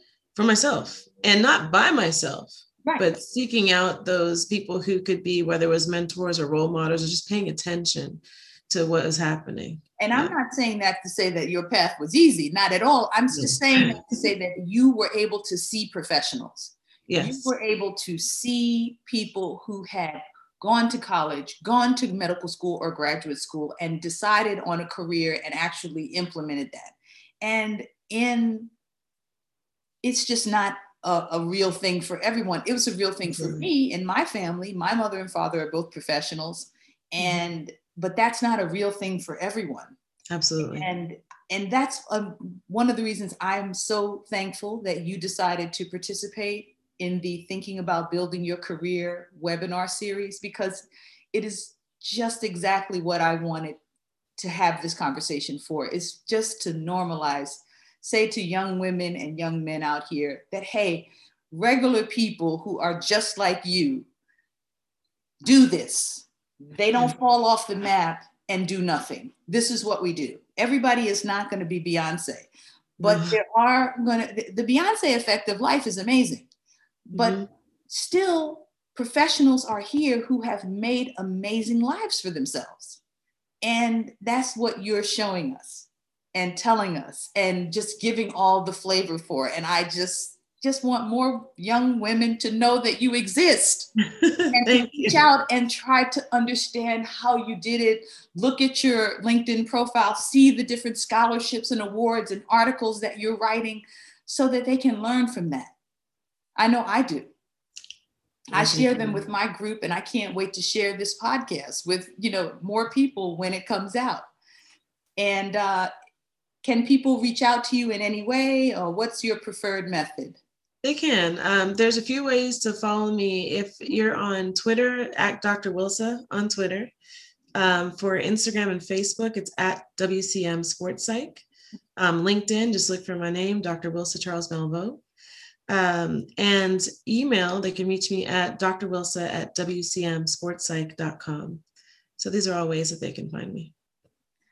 for myself, and not by myself, right. but seeking out those people who could be whether it was mentors or role models or just paying attention to what was happening. And I'm not saying that to say that your path was easy, not at all. I'm just saying to say that you were able to see professionals. Yes. You were able to see people who had gone to college, gone to medical school or graduate school, and decided on a career and actually implemented that. And in it's just not a, a real thing for everyone. It was a real thing for me and my family. My mother and father are both professionals. Mm-hmm. And but that's not a real thing for everyone absolutely and and that's um, one of the reasons i'm so thankful that you decided to participate in the thinking about building your career webinar series because it is just exactly what i wanted to have this conversation for is just to normalize say to young women and young men out here that hey regular people who are just like you do this they don't mm. fall off the map and do nothing. This is what we do. Everybody is not going to be Beyonce, but mm-hmm. there are going to, the Beyonce effect of life is amazing. But mm-hmm. still, professionals are here who have made amazing lives for themselves. And that's what you're showing us and telling us and just giving all the flavor for. And I just, just want more young women to know that you exist and reach you. out and try to understand how you did it. Look at your LinkedIn profile, see the different scholarships and awards and articles that you're writing so that they can learn from that. I know I do. I share them with my group and I can't wait to share this podcast with, you know, more people when it comes out. And uh, can people reach out to you in any way or what's your preferred method? They can. Um, there's a few ways to follow me. If you're on Twitter, at Dr. Wilsa on Twitter. Um, for Instagram and Facebook, it's at WCM Sports Psych. Um, LinkedIn, just look for my name, Dr. Wilsa Charles Malveaux. Um, and email, they can reach me at drwilsa at wcmsportspsych.com. So these are all ways that they can find me.